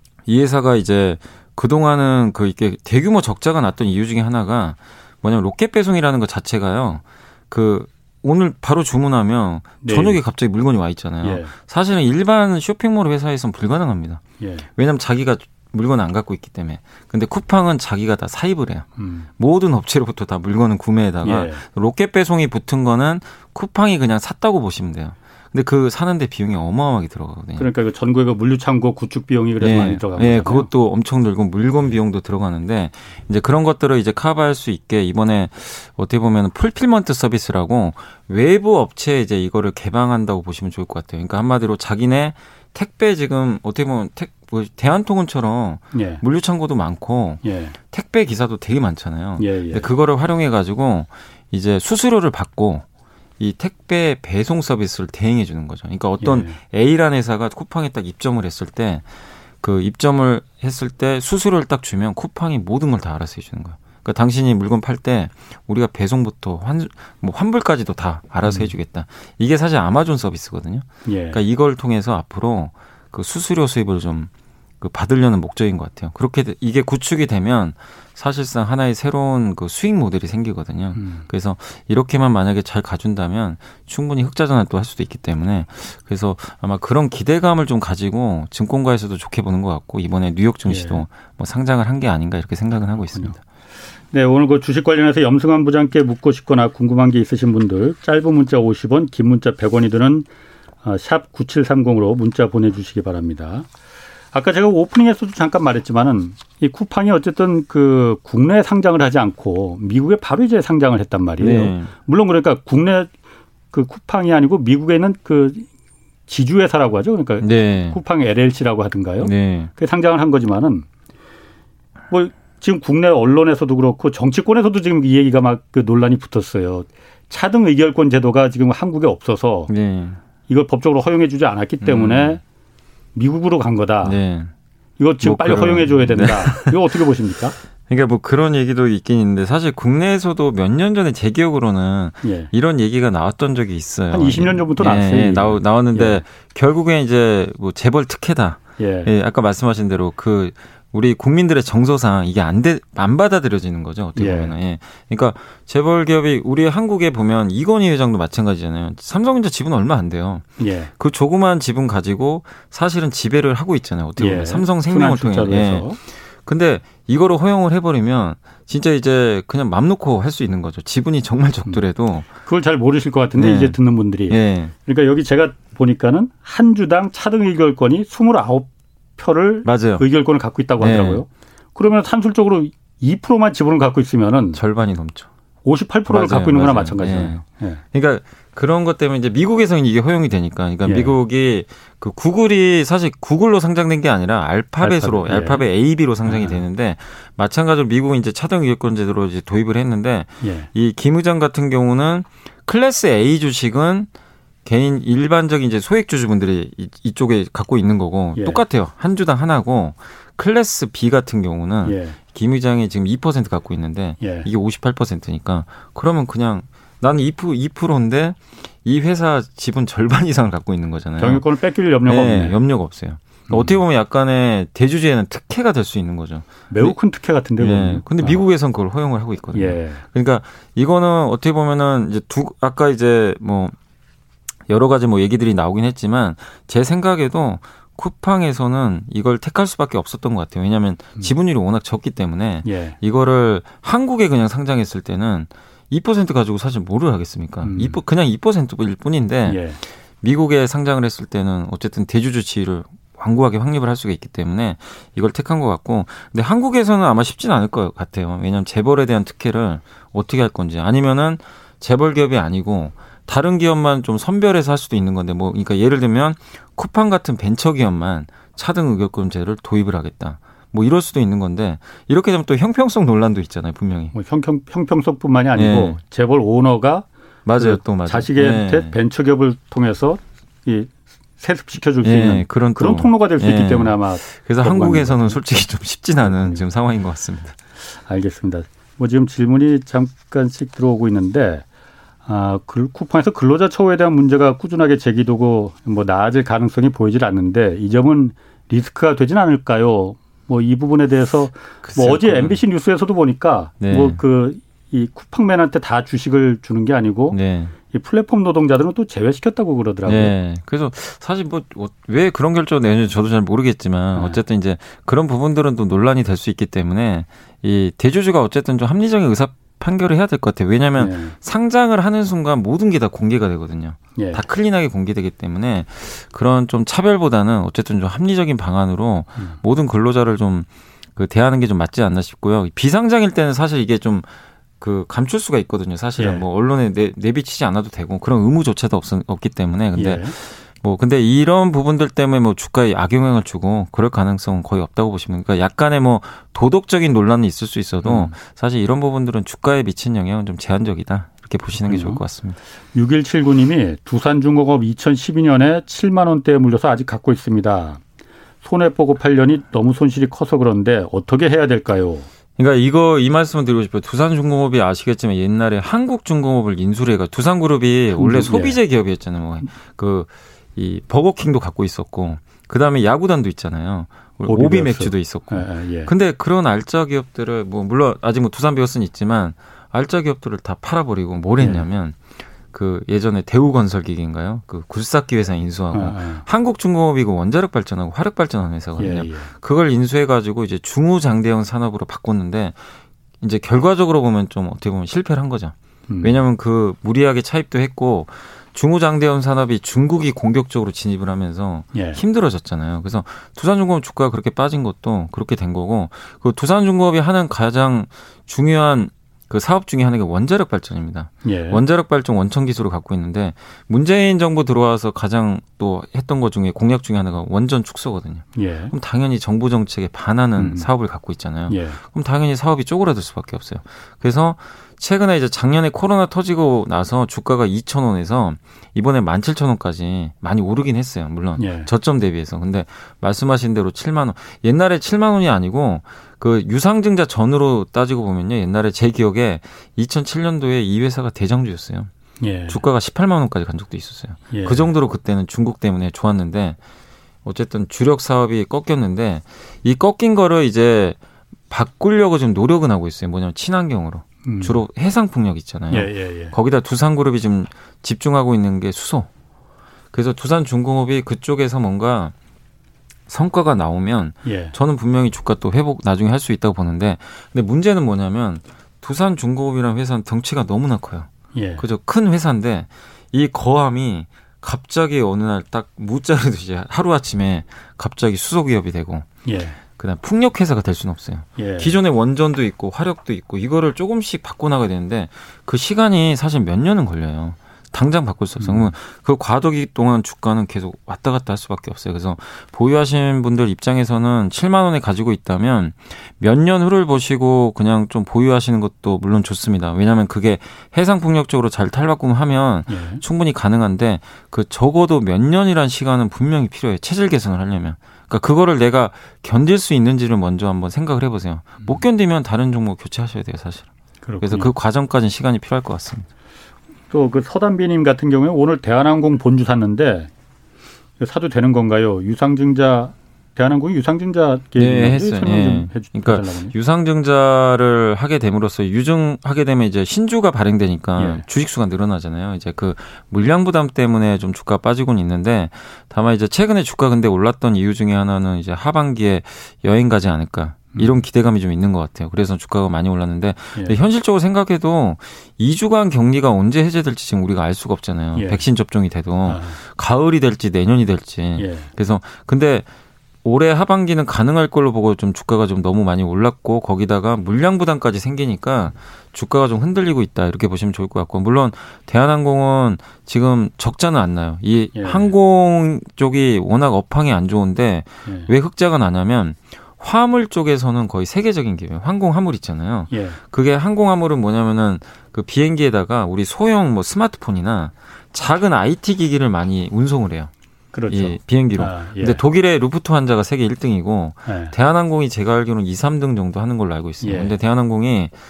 이 회사가 이제 그동안은 그 이게 대규모 적자가 났던 이유 중에 하나가 뭐냐면 로켓 배송이라는 것 자체가요. 그 오늘 바로 주문하면 네. 저녁에 갑자기 물건이 와 있잖아요. 예. 사실은 일반 쇼핑몰 회사에서는 불가능합니다. 예. 왜냐하면 자기가 물건을 안 갖고 있기 때문에. 근데 쿠팡은 자기가 다 사입을 해요. 음. 모든 업체로부터 다 물건을 구매해다가 예. 로켓 배송이 붙은 거는 쿠팡이 그냥 샀다고 보시면 돼요. 근데 그 사는데 비용이 어마어마하게 들어가거든요. 그러니까 그 전국의 그 물류 창고 구축 비용이 그래서 네. 많이 들어가고. 네, 그것도 엄청 들고 물건 비용도 들어가는데 이제 그런 것들을 이제 커버할 수 있게 이번에 어떻게 보면 풀필먼트 서비스라고 외부 업체에 이제 이거를 개방한다고 보시면 좋을 것 같아요. 그러니까 한마디로 자기네 택배 지금 어떻게 보면 택, 뭐 대한통운처럼 예. 물류 창고도 많고 예. 택배 기사도 되게 많잖아요. 예, 예. 그거를 활용해 가지고 이제 수수료를 받고 이 택배 배송 서비스를 대행해 주는 거죠. 그러니까 어떤 예. A라는 회사가 쿠팡에 딱 입점을 했을 때 그 입점을 했을 때 수수료를 딱 주면 쿠팡이 모든 걸 다 알아서 해주는 거예요. 그러니까 당신이 물건 팔 때 우리가 배송부터 환, 뭐 환불까지도 다 알아서 음. 해주겠다. 이게 사실 아마존 서비스거든요. 예. 그러니까 이걸 통해서 앞으로 그 수수료 수입을 좀 그 받으려는 목적인 것 같아요. 그렇게 이게 구축이 되면 사실상 하나의 새로운 그 수익 모델이 생기거든요. 음. 그래서 이렇게만 만약에 잘 가준다면 충분히 흑자 전환 또할 수도 있기 때문에 그래서 아마 그런 기대감을 좀 가지고 증권가에서도 좋게 보는 것 같고 이번에 뉴욕 증시도 예. 뭐 상장을 한 게 아닌가 이렇게 생각은 하고 있습니다. 네, 오늘 그 주식 관련해서 염승환 부장께 묻고 싶거나 궁금한 게 있으신 분들 짧은 문자 50원, 긴 문자 100원이 드는 어, 샵 9730으로 문자 보내주시기 바랍니다. 아까 제가 오프닝에서도 잠깐 말했지만은 이 쿠팡이 어쨌든 그 국내 상장을 하지 않고 미국에 바로 이제 상장을 했단 말이에요. 네. 물론 그러니까 국내 그 쿠팡이 아니고 미국에 있는 그 지주회사라고 하죠. 그러니까 네. 쿠팡 LLC라고 하든가요. 네. 그 상장을 한 거지만은 뭐 지금 국내 언론에서도 그렇고 정치권에서도 지금 이 얘기가 막 그 논란이 붙었어요. 차등 의결권 제도가 지금 한국에 없어서 네. 이걸 법적으로 허용해 주지 않았기 때문에 음. 미국으로 간 거다. 네. 이거 지금 뭐 빨리 허용해 줘야 된다. 네. 이거 어떻게 보십니까? 그러니까 뭐 그런 얘기도 있긴 있는데 사실 국내에서도 몇 년 전에 제 기억으로는 예. 이런 얘기가 나왔던 적이 있어요. 한 20년 전부터 예, 나왔어요. 예, 나오, 나왔는데 예. 결국엔 이제 뭐 재벌 특혜다. 예. 예. 아까 말씀하신 대로 그 우리 국민들의 정서상 이게 안 돼, 안 받아들여지는 거죠. 어떻게 예. 보면. 예. 그러니까 재벌 기업이 우리 한국에 보면 이건희 회장도 마찬가지잖아요. 삼성전자 지분 얼마 안 돼요. 예. 그 조그만 지분 가지고 사실은 지배를 하고 있잖아요. 어떻게 보면. 예. 삼성 생명을 통해. 예. 근데 이거를 허용을 해버리면 진짜 이제 그냥 맘 놓고 할 수 있는 거죠. 지분이 정말 적더라도. 그걸 잘 모르실 것 같은데 네. 이제 듣는 분들이. 네. 그러니까 여기 제가 보니까는 한 주당 차등 의결권이 29 표를 맞아요. 의결권을 갖고 있다고 네. 하더라고요. 그러면 산술적으로 2%만 지분을 갖고 있으면은 절반이 넘죠. 58%를 맞아요. 갖고 있는 거나 마찬가지예요. 네. 네. 그러니까 그런 것 때문에 이제 미국에서는 이게 허용이 되니까. 그러니까 예. 미국이 그 구글이 사실 구글로 상장된 게 아니라 알파벳으로 알파벳, 예. 알파벳 AB로 상장이 예. 되는데 마찬가지로 미국은 이제 차등 의결권 제도로 이제 도입을 했는데 예. 이김 의장 같은 경우는 클래스 A 주식은 개인 일반적인 이제 소액 주주분들이 이 쪽에 갖고 있는 거고 예. 똑같아요. 한 주당 하나고 클래스 B 같은 경우는 예. 김 의장이 지금 2% 갖고 있는데 예. 이게 58%니까 그러면 그냥 나는 2% 2%인데 이 회사 지분 절반 이상을 갖고 있는 거잖아요. 경영권을 뺏길 염려가 네, 없네. 염려가 없어요. 그러니까 음. 어떻게 보면 약간의 대주주에는 특혜가 될 수 있는 거죠. 매우 큰 특혜 같은데. 예. 근데 아. 미국에선 그걸 허용을 하고 있거든요. 예. 그러니까 이거는 어떻게 보면은 이제 두 아까 이제 뭐 여러 가지 뭐 얘기들이 나오긴 했지만 제 생각에도 쿠팡에서는 이걸 택할 수밖에 없었던 것 같아요. 왜냐하면 음. 지분율이 워낙 적기 때문에 예. 이거를 한국에 그냥 상장했을 때는 2% 가지고 사실 뭐를 하겠습니까? 음. 2, 그냥 2%일 뿐인데 예. 미국에 상장을 했을 때는 어쨌든 대주주 지위를 완고하게 확립을 할 수가 있기 때문에 이걸 택한 것 같고 근데 한국에서는 아마 쉽진 않을 것 같아요. 왜냐하면 재벌에 대한 특혜를 어떻게 할 건지 아니면은 재벌 기업이 아니고 다른 기업만 좀 선별해서 할 수도 있는 건데 뭐 그러니까 예를 들면 쿠팡 같은 벤처 기업만 차등 의결권제를 도입을 하겠다. 뭐 이럴 수도 있는 건데 이렇게 되면 또 형평성 논란도 있잖아요 분명히. 뭐 형평 형평성뿐만이 아니고 네. 재벌 오너가 맞아요 또 맞아요. 자식한테 네. 벤처 기업을 통해서 이 세습시켜 줄수 네, 있는 그런, 그런 통로가 될수 네. 있기 때문에 아마 그래서 한국에서는 솔직히 좀 쉽진 않은 지금 상황인 것 같습니다. 알겠습니다. 뭐 지금 질문이 잠깐씩 들어오고 있는데 아, 그 쿠팡에서 근로자 처우에 대한 문제가 꾸준하게 제기되고 뭐 나아질 가능성이 보이질 않는데 이 점은 리스크가 되진 않을까요? 뭐 이 부분에 대해서 뭐 어제 MBC 뉴스에서도 보니까 네. 뭐그 이 쿠팡맨한테 다 주식을 주는 게 아니고 네. 이 플랫폼 노동자들은 또 제외시켰다고 그러더라고요. 네. 그래서 사실 뭐 왜 그런 결정을 내는지 저도 잘 모르겠지만 네. 어쨌든 이제 그런 부분들은 또 논란이 될 수 있기 때문에 이 대주주가 어쨌든 좀 합리적인 의사 판결을 해야 될 것 같아요. 왜냐하면 예. 상장을 하는 순간 모든 게 다 공개가 되거든요. 예. 다 클린하게 공개되기 때문에 그런 좀 차별보다는 어쨌든 좀 합리적인 방안으로 음. 모든 근로자를 좀 그 대하는 게 좀 맞지 않나 싶고요. 비상장일 때는 사실 이게 좀 그 감출 수가 있거든요. 사실은 예. 뭐 언론에 내, 내비치지 않아도 되고 그런 의무조차도 없, 없기 때문에 근데 예. 뭐 근데 이런 부분들 때문에 뭐 주가에 악영향을 주고 그럴 가능성은 거의 없다고 보시면 그러니까 약간의 뭐 도덕적인 논란이 있을 수 있어도 음. 사실 이런 부분들은 주가에 미친 영향은 좀 제한적이다. 이렇게 보시는 게 좋을 것 같습니다. 6179님이 두산중공업 2012년에 7만 원대에 물려서 아직 갖고 있습니다. 손해보고 팔려니 너무 손실이 커서 그런데 어떻게 해야 될까요? 그러니까 이거 이 말씀을 드리고 싶어요. 두산중공업이 아시겠지만 옛날에 한국중공업을 인수를 해가 두산그룹이 원래 소비재 기업이었잖아요. 뭐그 이 버거킹도 갖고 있었고 그다음에 야구단도 있잖아요. 오비 맥주도 있었고. 예, 예. 근데 그런 알짜 기업들을 뭐 물론 아직 뭐 두산 베어스는 있지만 알짜 기업들을 다 팔아버리고 뭘 했냐면 예. 그 예전에 대우건설기계인가요? 그 굴삭기 회사 인수하고 아, 아. 한국중공업이고 원자력 발전하고 화력 발전하는 회사거든요. 예, 예. 그걸 인수해 가지고 이제 중후장대형 산업으로 바꿨는데 이제 결과적으로 보면 좀 어떻게 보면 실패를 한 거죠. 음. 왜냐하면 그 무리하게 차입도 했고 중후장대형 산업이 중국이 공격적으로 진입을 하면서 예. 힘들어졌잖아요. 그래서 두산중공업 주가가 그렇게 빠진 것도 그렇게 된 거고 그 두산중공업이 하는 가장 중요한 그 사업 중에 하나가 원자력 발전입니다. 예. 원자력 발전 원천 기술을 갖고 있는데 문재인 정부 들어와서 가장 또 했던 것 중에 공약 중에 하나가 원전 축소거든요. 예. 그럼 당연히 정부 정책에 반하는 음. 사업을 갖고 있잖아요. 예. 그럼 당연히 사업이 쪼그라들 수밖에 없어요. 그래서 최근에 이제 작년에 코로나 터지고 나서 주가가 2,000원에서 이번에 17,000원까지 많이 오르긴 했어요. 물론 예. 저점 대비해서. 근데 말씀하신 대로 7만 원. 옛날에 7만 원이 아니고 그 유상증자 전으로 따지고 보면요. 옛날에 제 기억에 2007년도에 이 회사가 대장주였어요. 예. 주가가 18만 원까지 간 적도 있었어요. 예. 그 정도로 그때는 중국 때문에 좋았는데 어쨌든 주력 사업이 꺾였는데 이 꺾인 거를 이제 바꾸려고 지금 노력은 하고 있어요. 뭐냐면 친환경으로. 음. 주로 해상 풍력 있잖아요. 예, 예, 예. 거기다 두산 그룹이 지금 집중하고 있는 게 수소. 그래서 두산 중공업이 그쪽에서 뭔가 성과가 나오면 예. 저는 분명히 주가 또 회복 나중에 할 수 있다고 보는데 근데 문제는 뭐냐면 두산 중공업이라는 회사는 덩치가 너무나 커요. 예. 그죠? 큰 회사인데 이 거함이 갑자기 어느 날 딱 무자르듯이 하루 아침에 갑자기 수소 기업이 되고 예. 그다음 풍력 회사가 될 수는 없어요. 예. 기존에 원전도 있고 화력도 있고 이거를 조금씩 바꿔 나가야 되는데 그 시간이 사실 몇 년은 걸려요. 당장 바꿀 수 없어요. 음. 그 과도기 동안 주가는 계속 왔다 갔다 할 수밖에 없어요. 그래서 보유하신 분들 입장에서는 7만 원에 가지고 있다면 몇 년 후를 보시고 그냥 좀 보유하시는 것도 물론 좋습니다. 왜냐하면 그게 해상 풍력적으로 잘 탈바꿈하면 예. 충분히 가능한데 그 적어도 몇 년이란 시간은 분명히 필요해요. 체질 개선을 하려면. 그러니까 그거를 내가 견딜 수 있는지를 먼저 한번 생각을 해보세요. 못 견디면 다른 종목 교체하셔야 돼요, 사실. 그렇군요. 그래서 그 과정까지는 시간이 필요할 것 같습니다. 또 그 서단비님 같은 경우에 오늘 대한항공 본주 샀는데 사도 되는 건가요? 유상증자 대한항공이 유상증자 네, 했어요. 네. 그러니까 유상증자를 하게 됨으로써 유증하게 되면 이제 신주가 발행되니까 예. 주식 수가 늘어나잖아요. 이제 그 물량 부담 때문에 좀 주가 빠지곤 있는데 다만 이제 최근에 주가 근데 올랐던 이유 중에 하나는 이제 하반기에 여행 가지 않을까. 음. 이런 기대감이 좀 있는 것 같아요. 그래서 주가가 많이 올랐는데 예. 현실적으로 생각해도 2주간 격리가 언제 해제될지 지금 우리가 알 수가 없잖아요. 예. 백신 접종이 돼도 아. 가을이 될지 내년이 될지. 예. 그래서 근데 올해 하반기는 가능할 걸로 보고 좀 주가가 좀 너무 많이 올랐고 거기다가 물량 부담까지 생기니까 주가가 좀 흔들리고 있다 이렇게 보시면 좋을 것 같고 물론 대한항공은 지금 적자는 안 나요. 이 예. 항공 쪽이 워낙 업황이 안 좋은데 예. 왜 흑자가 나냐면 화물 쪽에서는 거의 세계적인 기업, 항공 화물 있잖아요. 예. 그게 항공 화물은 뭐냐면은 그 비행기에다가 우리 소형 뭐 스마트폰이나 작은 IT 기기를 많이 운송을 해요. 그렇죠. 이 비행기로. 아, 예. 근데 독일의 루프트 환자가 세계 1등이고 예. 대한항공이 제가 알기로는 2, 3등 정도 하는 걸로 알고 있습니다. 예. 근데 대한항공이